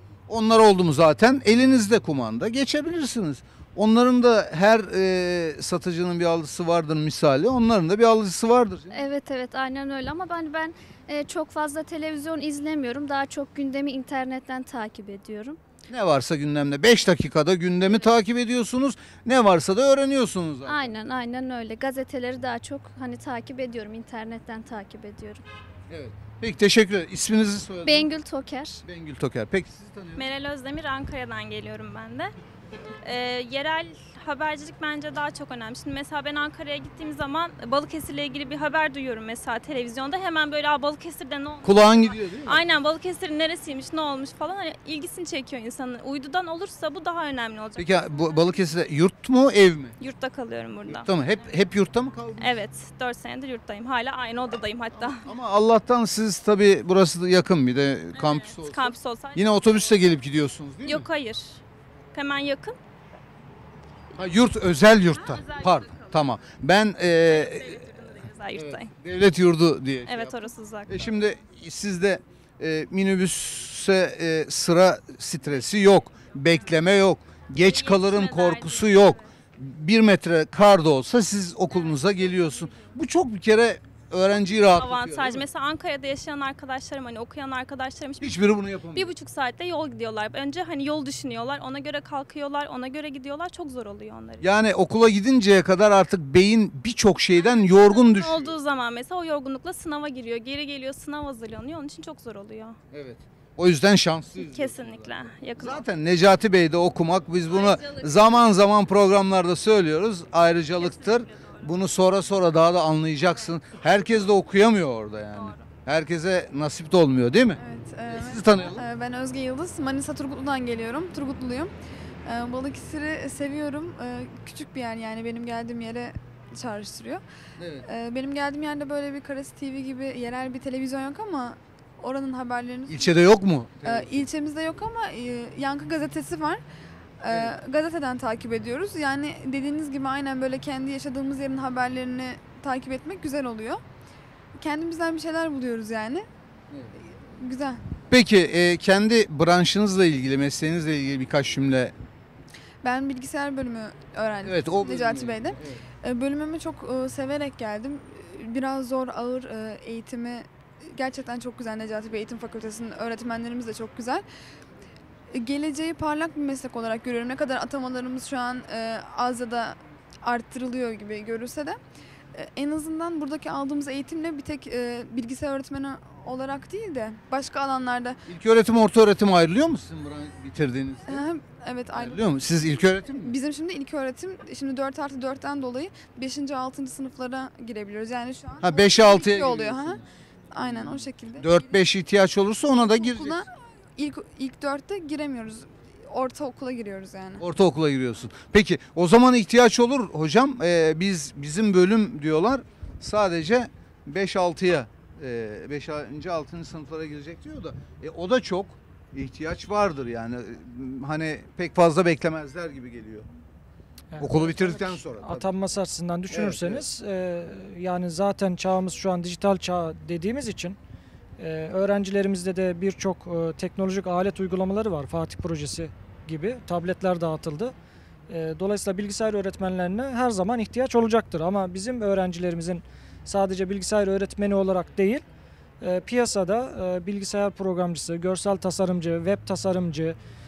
Onlar oldu mu zaten elinizde kumanda geçebilirsiniz. Onların da her e, satıcının bir alıcısı vardır misali. Onların da bir alıcısı vardır. Evet evet aynen öyle ama ben ben eee, çok fazla televizyon izlemiyorum. Daha çok gündemi internetten takip ediyorum. Ne varsa gündemde 5 dakikada gündemi takip ediyorsunuz. Ne varsa da öğreniyorsunuz. zaten. Aynen aynen öyle. Gazeteleri daha çok hani takip ediyorum. internetten takip ediyorum. Evet. Peki teşekkür ederim. İsminizi soyadınız? Bengül Toker. Bengül Toker. Peki sizi tanıyorum. Meral Özdemir Ankara'dan geliyorum ben de. Ee, yerel habercilik bence daha çok önemli. Şimdi mesela ben Ankara'ya gittiğim zaman Balıkesir'le ilgili bir haber duyuyorum mesela televizyonda. Hemen böyle Aa, Balıkesir'de ne olmuş? Kulağın gidiyor değil mi? Aynen Balıkesir neresiymiş, ne olmuş falan hani ilgisini çekiyor insanın. Uydudan olursa bu daha önemli olacak. Peki bu Balıkesir'de yurt mu ev mi? Yurtta kalıyorum burada. Yurtta mı? Hep hep yurtta mı kaldın? Evet, 4 senedir yurttayım. Hala aynı odadayım hatta. Ama Allah'tan siz tabii burası yakın bir de kampüs olsa. Kampüs olsaydı. Yine otobüsle gelip gidiyorsunuz değil mi? Yok hayır. Hemen yakın. Ha, yurt özel yurtta. özel Pardon. Tamam. Ben e, Özel yurttayım. devlet yurdu diye. şey Evet yaptım. orası uzak. E şimdi sizde e, minibüse e, sıra stresi yok. Bekleme yok. Geç kalırım korkusu yok. Bir metre kar da olsa siz okulunuza geliyorsun. Bu çok bir kere öğrenciyi rahatlatıyor. Avantaj. Mesela Ankara'da yaşayan arkadaşlarım hani okuyan arkadaşlarım hiç Hiçbiri bunu yapamıyor. bir buçuk saatte yol gidiyorlar. Önce hani yol düşünüyorlar. Ona göre kalkıyorlar. Ona göre gidiyorlar. Çok zor oluyor onların. Yani okula gidinceye kadar artık beyin birçok şeyden yorgun düşüyor. Olduğu zaman mesela o yorgunlukla sınava giriyor. Geri geliyor sınav hazırlanıyor. Onun için çok zor oluyor. Evet. O yüzden şanslıyız. Kesinlikle. Yakın. Zaten Necati Bey'de okumak biz bunu zaman zaman programlarda söylüyoruz. Ayrıcalıktır. Bunu sonra sonra daha da anlayacaksın. Herkes de okuyamıyor orada yani. Herkese nasip de olmuyor değil mi? Evet, Sizi tanıyalım. e, Ben Özge Yıldız. Manisa Turgutlu'dan geliyorum. Turgutluluyum. E, Balıkesir'i seviyorum. E, Küçük bir yer yani benim geldiğim yere çağrıştırıyor. Evet. E, Benim geldiğim yerde böyle bir Karası TV gibi yerel bir televizyon yok ama oranın haberlerini... İlçede yok mu? E, İlçemizde yok ama e, Yankı Gazetesi var. E, Gazeteden takip ediyoruz. Yani dediğiniz gibi aynen böyle kendi yaşadığımız yerin haberlerini takip etmek güzel oluyor. Kendimizden bir şeyler buluyoruz yani. Güzel. Peki e, kendi branşınızla ilgili, mesleğinizle ilgili birkaç cümle. Ben bilgisayar bölümü öğrendim. Evet, o bölümü. Necati Bey'de. E, Bölümümü çok e, severek geldim. Biraz zor, ağır e, eğitimi gerçekten çok güzel Necati Bey Eğitim Fakültesi'nin öğretmenlerimiz de çok güzel. Geleceği parlak bir meslek olarak görüyorum. Ne kadar atamalarımız şu an e, az ya da arttırılıyor gibi görülse de e, en azından buradaki aldığımız eğitimle bir tek e, bilgisayar öğretmeni olarak değil de başka alanlarda İlk öğretim, orta öğretim ayrılıyor mu sizin burayı bitirdiğinizde? Ha, evet ayrı. Ayrılıyor mu? Siz ilk öğretim mi? Bizim şimdi ilk öğretim şimdi 4 artı 4'ten dolayı 5. 6. sınıflara girebiliyoruz. Yani şu an Ha 5'e 6'ya iki oluyor. Ha? Aynen o şekilde. 4-5 ihtiyaç olursa ona da girecek. İlk ilk 4'te giremiyoruz. Ortaokula giriyoruz yani. Ortaokula giriyorsun. Peki o zaman ihtiyaç olur hocam. Ee, biz bizim bölüm diyorlar sadece 5-6'ya 5. 6. sınıflara girecek diyor da e, o da çok ihtiyaç vardır yani. Hani pek fazla beklemezler gibi geliyor. Yani Okulu bitirdikten sonra. tabii. Atanması açısından düşünürseniz e, yani zaten çağımız şu an dijital çağ dediğimiz için e, öğrencilerimizde de birçok e, teknolojik alet uygulamaları var. Fatih projesi gibi tabletler dağıtıldı. E, dolayısıyla bilgisayar öğretmenlerine her zaman ihtiyaç olacaktır. Ama bizim öğrencilerimizin sadece bilgisayar öğretmeni olarak değil, e, piyasada e, bilgisayar programcısı, görsel tasarımcı, web tasarımcı